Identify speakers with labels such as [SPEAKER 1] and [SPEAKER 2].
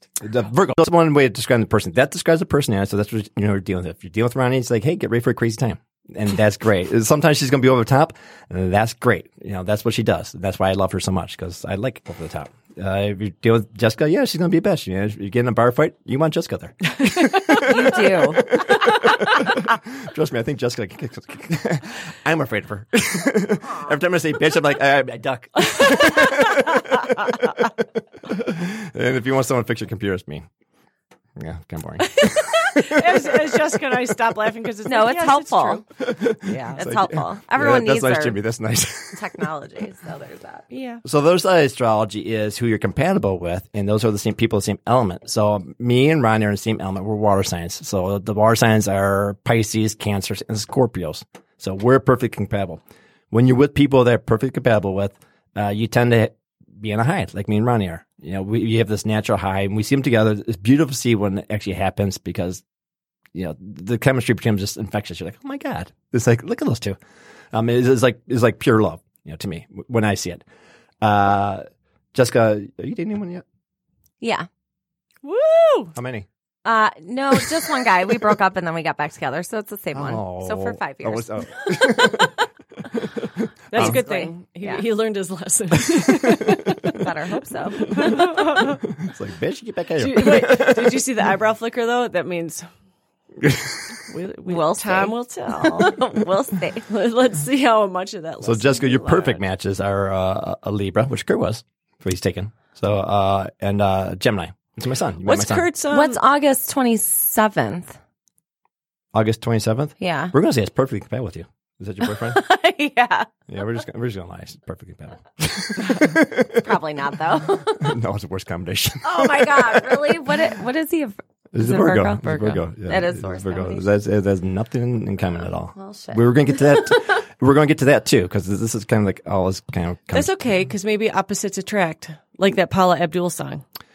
[SPEAKER 1] Virgo. That's one way of describing the person. That describes the personality. So that's what you know, you're dealing with. If you're dealing with Ronnie, it's like, hey, get ready for a crazy time. And that's great. And Sometimes she's going to be over the top. And that's great. You know, that's what she does. That's why I love her so much because I like over the top. Uh, if you deal with Jessica, yeah, she's going to be a bitch. You know, if you get in a bar fight, you want Jessica there.
[SPEAKER 2] You do.
[SPEAKER 1] Trust me, I think Jessica. I'm afraid of her. Every time I say bitch, I'm like I, I duck. and if you want someone to fix your computer, it's me. Yeah, kind of boring.
[SPEAKER 3] As, as Jessica and I stop laughing because it's
[SPEAKER 2] No,
[SPEAKER 3] like,
[SPEAKER 2] it's
[SPEAKER 3] yes,
[SPEAKER 2] helpful.
[SPEAKER 3] yeah,
[SPEAKER 2] It's helpful. Everyone
[SPEAKER 1] Yeah,
[SPEAKER 2] needs
[SPEAKER 1] that's nice,
[SPEAKER 2] their
[SPEAKER 1] Jimmy. That's nice.
[SPEAKER 2] technology. So there's that.
[SPEAKER 3] yeah.
[SPEAKER 1] so those side astrology is who you're compatible with, and those are the same people, the same element. So me and Ron are in the same element. We're water signs. So the water signs are Pisces, Cancers, and Scorpios. So we're perfectly compatible. When you're with people that are perfectly compatible with, uh, you tend to be in a high, like me and Ronnie are. You know, we you have this natural high, and we see them together. It's beautiful to see when it actually happens because you know the chemistry becomes just infectious. You're like, oh my god, it's like look at those two. Um, it's, it's like it's like pure love, you know, to me w- when I see it. Uh, Jessica, are you dating anyone yet?
[SPEAKER 2] Yeah.
[SPEAKER 3] Woo!
[SPEAKER 1] How many?
[SPEAKER 2] Uh, no, just one guy. We broke up and then we got back together. So it's the same one. So for five
[SPEAKER 1] Oh,
[SPEAKER 2] years.
[SPEAKER 1] it's- oh.
[SPEAKER 3] That's a good
[SPEAKER 2] Basically,
[SPEAKER 3] thing. He,
[SPEAKER 2] yeah.
[SPEAKER 3] he learned his lesson.
[SPEAKER 2] Better hope so.
[SPEAKER 1] it's like, bitch, get back out of
[SPEAKER 3] Did
[SPEAKER 1] here.
[SPEAKER 3] you- wait, did you see the eyebrow flicker though? That means we, we,
[SPEAKER 2] We'll
[SPEAKER 3] time
[SPEAKER 2] see.
[SPEAKER 3] will tell.
[SPEAKER 2] we'll see.
[SPEAKER 3] Let's see how much of that.
[SPEAKER 1] So,
[SPEAKER 3] lesson
[SPEAKER 1] Jessica,
[SPEAKER 3] we
[SPEAKER 1] your
[SPEAKER 3] learned.
[SPEAKER 1] perfect matches are uh, a Libra, which Kurt was, what he's taken. So, uh, and uh, Gemini. It's my son. You met
[SPEAKER 3] What's
[SPEAKER 1] my son.
[SPEAKER 3] Kurt's? Um,
[SPEAKER 2] What's August 27th?
[SPEAKER 1] August twenty seventh.
[SPEAKER 2] Yeah.
[SPEAKER 1] We're gonna say it's perfectly compatible with you. Is that your boyfriend?
[SPEAKER 2] yeah.
[SPEAKER 1] yeah, we're just gonna, we're just gonna lie. It's perfectly compatible.
[SPEAKER 2] Probably not, though.
[SPEAKER 1] no, it's the worst combination.
[SPEAKER 2] oh, my God. Really? What? i- what is he? a-
[SPEAKER 1] It's
[SPEAKER 2] it
[SPEAKER 1] a Virgo.
[SPEAKER 2] Virgo?
[SPEAKER 1] It's a
[SPEAKER 2] Virgo.
[SPEAKER 1] Virgo. Yeah,
[SPEAKER 2] That is
[SPEAKER 1] it's
[SPEAKER 2] the worst
[SPEAKER 1] Virgo.
[SPEAKER 2] combination.
[SPEAKER 1] That's, it has nothing in common at all.
[SPEAKER 2] well, shit.
[SPEAKER 1] We were going to get to that. we were going to get to that too because this is kind of like all is kind of. Comes,
[SPEAKER 3] That's okay because maybe opposites attract, like that Paula Abdul song.